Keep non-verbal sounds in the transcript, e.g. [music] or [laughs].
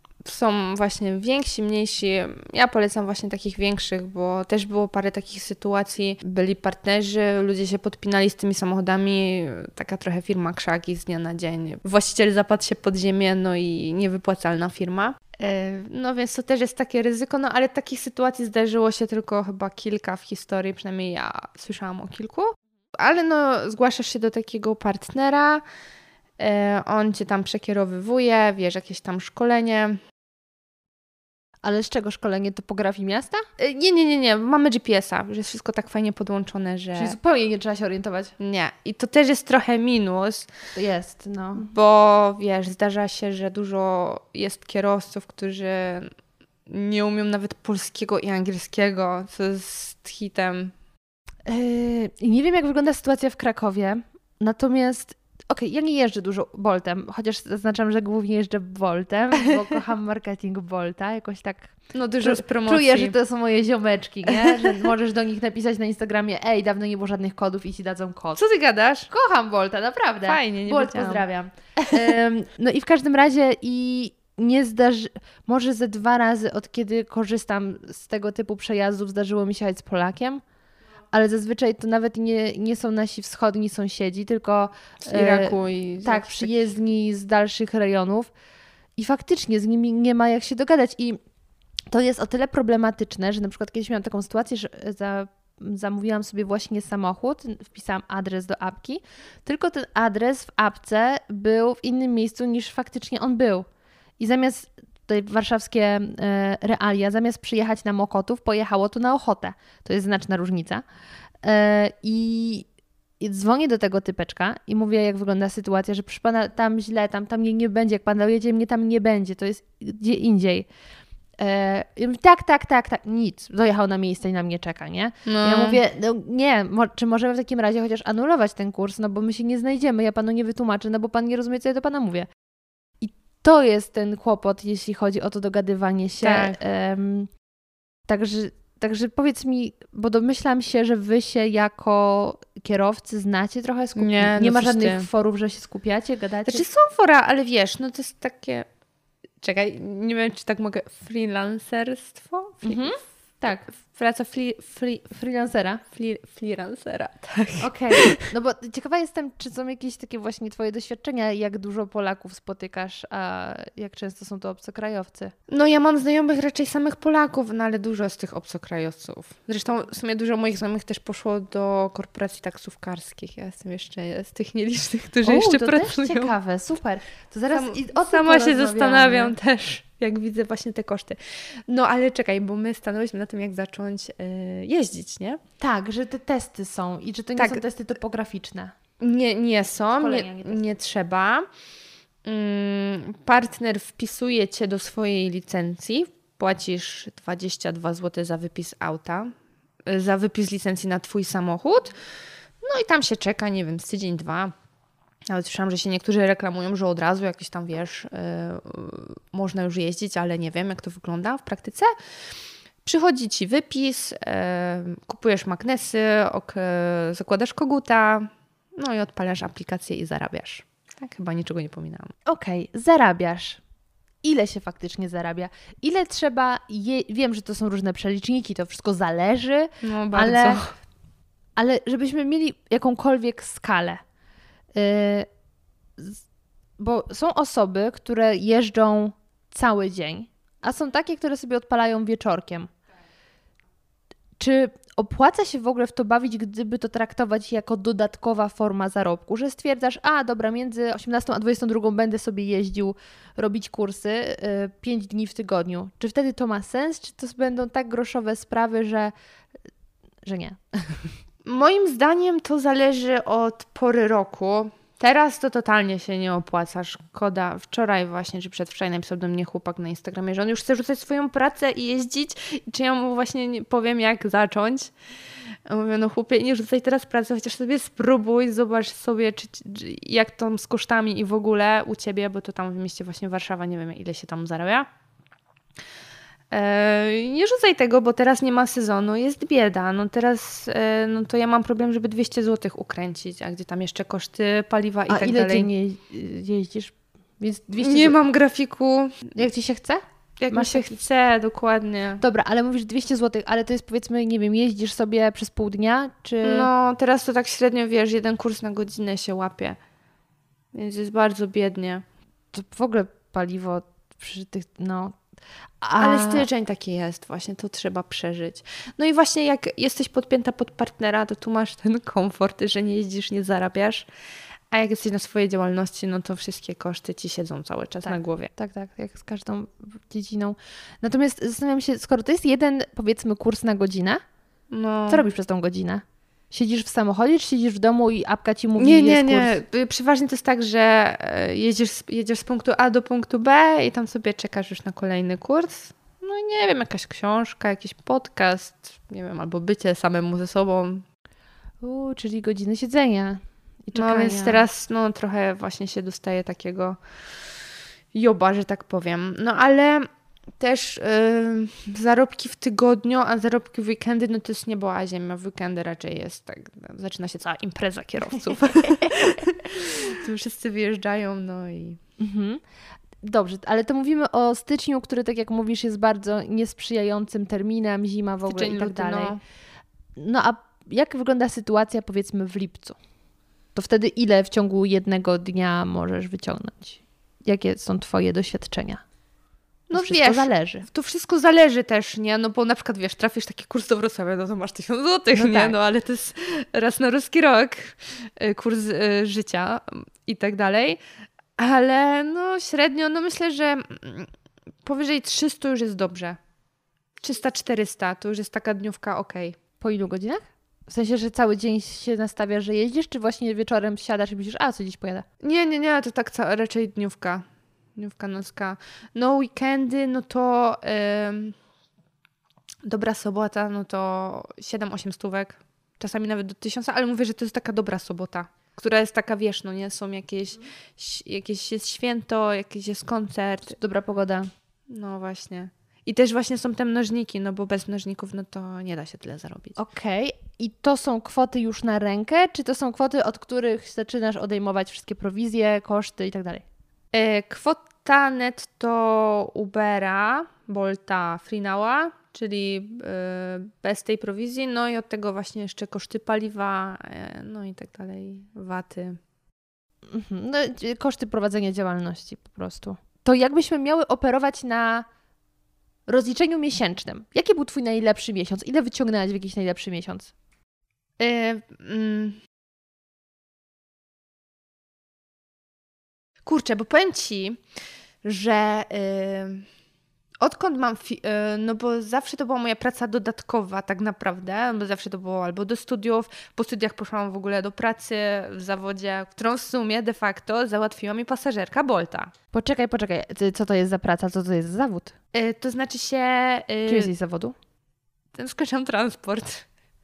Są właśnie więksi, mniejsi. Ja polecam właśnie takich większych, bo też było parę takich sytuacji. Byli partnerzy, ludzie się podpinali z tymi samochodami. Taka trochę firma krzaki z dnia na dzień. Właściciel zapadł się pod ziemię, no i niewypłacalna firma. E, No więc to też jest takie ryzyko, no ale takich sytuacji zdarzyło się tylko chyba kilka w historii, przynajmniej ja słyszałam o kilku ale no, zgłaszasz się do takiego partnera, e, on cię tam przekierowywuje, wiesz, jakieś tam szkolenie. Ale z czego szkolenie? Topografii miasta? Y, Nie, nie, nie, nie. Mamy GPS-a, że jest wszystko tak fajnie podłączone, że... Czyli zupełnie nie trzeba się orientować. Nie. I to też jest trochę minus, Jest, no. bo wiesz, zdarza się, że dużo jest kierowców, którzy nie umią nawet polskiego i angielskiego, co jest hitem. Yy, nie wiem, jak wygląda sytuacja w Krakowie, natomiast okej, ja nie jeżdżę dużo Boltem, chociaż zaznaczam, że głównie jeżdżę Boltem, bo [laughs] kocham marketing Bolta, jakoś tak No dużo czu- promocji. czuję, że to są moje ziomeczki, nie? Że [laughs] możesz do nich napisać na Instagramie, ej, dawno nie było żadnych kodów i ci dadzą kod. Co ty gadasz? Kocham Bolta, naprawdę. Fajnie, nie Bolt wiedziałam. pozdrawiam. [laughs] Em, no i w każdym razie i nie zdarzy, może ze dwa razy od kiedy korzystam z tego typu przejazdów zdarzyło mi się jechać z Polakiem, ale zazwyczaj to nawet nie, nie są nasi wschodni sąsiedzi, tylko Z e, Iraku i... z tak, przyjezdni z dalszych rejonów. I faktycznie z nimi nie ma jak się dogadać. I to jest o tyle problematyczne, że na przykład kiedyś miałam taką sytuację, że za, zamówiłam sobie właśnie samochód, wpisałam adres do apki, tylko ten adres w apce był w innym miejscu niż faktycznie on był. I zamiast tutaj warszawskie e, realia, zamiast przyjechać na Mokotów, pojechało tu na Ochotę. To jest znaczna różnica. E, I i dzwonię do tego typeczka i mówię, jak wygląda sytuacja, że proszę pana, tam źle, tam, tam mnie nie będzie, jak pan dojedzie, mnie tam nie będzie, to jest gdzie indziej. E, mówię, tak, tak, tak, tak, nic. Dojechał na miejsce i na mnie czeka, nie? No. Ja mówię, no nie, mo- czy możemy w takim razie chociaż anulować ten kurs, no bo my się nie znajdziemy, ja panu nie wytłumaczę, no bo pan nie rozumie, co ja do pana mówię. To jest ten kłopot, jeśli chodzi o to dogadywanie się. Tak. Także, także powiedz mi, bo domyślam się, że wy się jako kierowcy znacie trochę, skupi- Nie, nie no ma coś żadnych ty. forów, że się skupiacie, gadacie? Znaczy są fora, ale wiesz, no to jest takie... Czekaj, nie wiem, czy tak mogę... Freelancerstwo? Free... Mhm. Tak, Praca free... free... freelancera. free... freelancera, tak. Okej, [laughs] no bo ciekawa jestem, czy są jakieś takie właśnie twoje doświadczenia, jak dużo Polaków spotykasz, a jak często są to obcokrajowcy? No ja mam znajomych raczej samych Polaków, no ale dużo z tych obcokrajowców. Zresztą w sumie dużo moich znajomych też poszło do korporacji taksówkarskich. Ja jestem jeszcze z tych nielicznych, którzy O, jeszcze to pracują. też ciekawe, super. To zaraz Sam, i o sama się zastanawiam też, jak widzę właśnie te koszty. No ale czekaj, bo my stanęłyśmy na tym, jak zacząć y, jeździć, nie? Tak, że te testy są i że to nie Tak. są testy topograficzne. Nie, nie są, nie, nie trzeba. Mm, Partner wpisuje cię do swojej licencji, płacisz 22 zł za wypis auta, y, za wypis licencji na twój samochód. No i tam się czeka, nie wiem, z tydzień, dwa. Nawet słyszałam, że się niektórzy reklamują, że od razu jakieś tam, wiesz, y, y, można już jeździć, ale nie wiem, jak to wygląda w praktyce. Przychodzi ci wypis, y, kupujesz magnesy, ok, zakładasz koguta, no i odpalasz aplikację i zarabiasz. Tak, chyba niczego nie pominęłam. Okej, zarabiasz. Ile się faktycznie zarabia? Ile trzeba, je... wiem, że to są różne przeliczniki, to wszystko zależy, No ale, ale żebyśmy mieli jakąkolwiek skalę. Z- bo są osoby, które jeżdżą cały dzień, a są takie, które sobie odpalają wieczorkiem. Czy opłaca się w ogóle w to bawić, gdyby to traktować jako dodatkowa forma zarobku, że stwierdzasz, a dobra, między 18 a 22 będę sobie jeździł robić kursy 5 dni w tygodniu. Czy wtedy to ma sens, czy to będą tak groszowe sprawy, że, że nie? [laughs] Moim zdaniem to zależy od pory roku. Teraz to totalnie się nie opłaca. Szkoda. Wczoraj właśnie, czy przedwczoraj napisał do mnie chłopak na Instagramie, że on już chce rzucać swoją pracę i jeździć. Czy ja mu właśnie nie powiem, jak zacząć. Mówię, no chłopie, nie rzucaj teraz pracy, chociaż sobie spróbuj, zobacz sobie, czy, czy, jak tam z kosztami i w ogóle u Ciebie, bo to tam w mieście właśnie Warszawa, nie wiem ile się tam zarabia. E, Nie rzucaj tego, bo teraz nie ma sezonu, jest bieda. No teraz e, no to ja mam problem, żeby 200 zł ukręcić, a gdzie tam jeszcze koszty paliwa i A tak ile dalej. dziennie jeździsz? Więc 200 Nie zł- mam grafiku, Jak ci się chce? jak Masz mi się taki- chce, dokładnie. Dobra, ale mówisz 200 zł, ale to jest powiedzmy, nie wiem, jeździsz sobie przez pół dnia, czy... No teraz to tak średnio, wiesz, jeden kurs na godzinę się łapie. Więc jest bardzo biednie. To w ogóle paliwo przy tych, no... A... Ale styczeń taki jest, właśnie to trzeba przeżyć. No i właśnie jak jesteś podpięta pod partnera, to tu masz ten komfort, że nie jeździsz, nie zarabiasz. A jak jesteś na swojej działalności, no to wszystkie koszty ci siedzą cały czas Tak. na głowie. Tak, tak, jak z każdą dziedziną. Natomiast zastanawiam się, skoro to jest jeden, powiedzmy, kurs na godzinę, No. co robisz przez tą godzinę? Siedzisz w samochodzie, czy siedzisz w domu i apka ci mówi, Nie, nie, nie. kurs? Y, Przeważnie to jest tak, że e, jedziesz, z- jedziesz z punktu A do punktu B i tam sobie czekasz już na kolejny kurs. No nie wiem, jakaś książka, jakiś podcast, nie wiem, albo bycie samemu ze sobą. U, czyli godziny siedzenia i czekania. No więc teraz no trochę właśnie się dostaje takiego joba, że tak powiem. No ale też y, zarobki w tygodniu, a zarobki w weekendy, no to jest niebo a ziemia. W weekendy raczej jest tak, zaczyna się cała impreza kierowców. [laughs] tu wszyscy wyjeżdżają, no i... Mhm. Dobrze, ale to mówimy o styczniu, który, tak jak mówisz, jest bardzo niesprzyjającym terminem, zima w ogóle Styczeń, i tak dalej. no. No a jak wygląda sytuacja, powiedzmy, w lipcu? To wtedy ile w ciągu jednego dnia możesz wyciągnąć? Jakie są Twoje doświadczenia? No wszystko wiesz, zależy. To wszystko zależy też, nie? No bo na przykład, wiesz, trafisz taki kurs do Wrocławia, no to masz tysiąc złotych, No nie? tak. No ale to jest raz na ruski rok y, kurs y, życia i tak dalej. Ale no średnio, no myślę, że mm, powyżej 300 już jest dobrze. 300-400 to już jest taka dniówka okej. Po ilu godzinach? W sensie, że cały dzień się nastawia, że jeździsz, czy właśnie wieczorem siadasz i myślisz, a co dziś pojadę? Nie, nie, nie, to tak raczej dniówka. Dniówka nocka. No weekendy, no to dobra sobota, no to 7-8 stówek. Czasami nawet do 1000, ale mówię, że to jest taka dobra sobota, która jest taka, wiesz, no nie, są jakieś, ś- jakieś jest święto, jakiś jest koncert. Dobra pogoda. No właśnie. I też właśnie są te mnożniki, no bo bez mnożników, no to nie da się tyle zarobić. Okej. I to są kwoty już na rękę, czy to są kwoty, od których zaczynasz odejmować wszystkie prowizje, koszty i tak dalej? E, Kwota netto Ubera, Bolta, Freenowa, czyli e, bez tej prowizji, no i od tego właśnie jeszcze koszty paliwa, e, no i tak dalej, waty. Mhm. No, koszty prowadzenia działalności po prostu. To jakbyśmy miały operować na rozliczeniu miesięcznym. Jaki był Twój najlepszy miesiąc? Ile wyciągnęłaś w jakiś najlepszy miesiąc? E, mm. Kurczę, bo powiem Ci, że e, odkąd mam, fi- e, no bo zawsze to była moja praca dodatkowa tak naprawdę, bo zawsze to było albo do studiów, po studiach poszłam w ogóle do pracy w zawodzie, którą w sumie de facto załatwiła mi pasażerka Bolta. Poczekaj, poczekaj. Co to jest za praca? Co to jest za zawód? E, To znaczy się... e, Kim jesteś z zawodu? ten skończyłam transport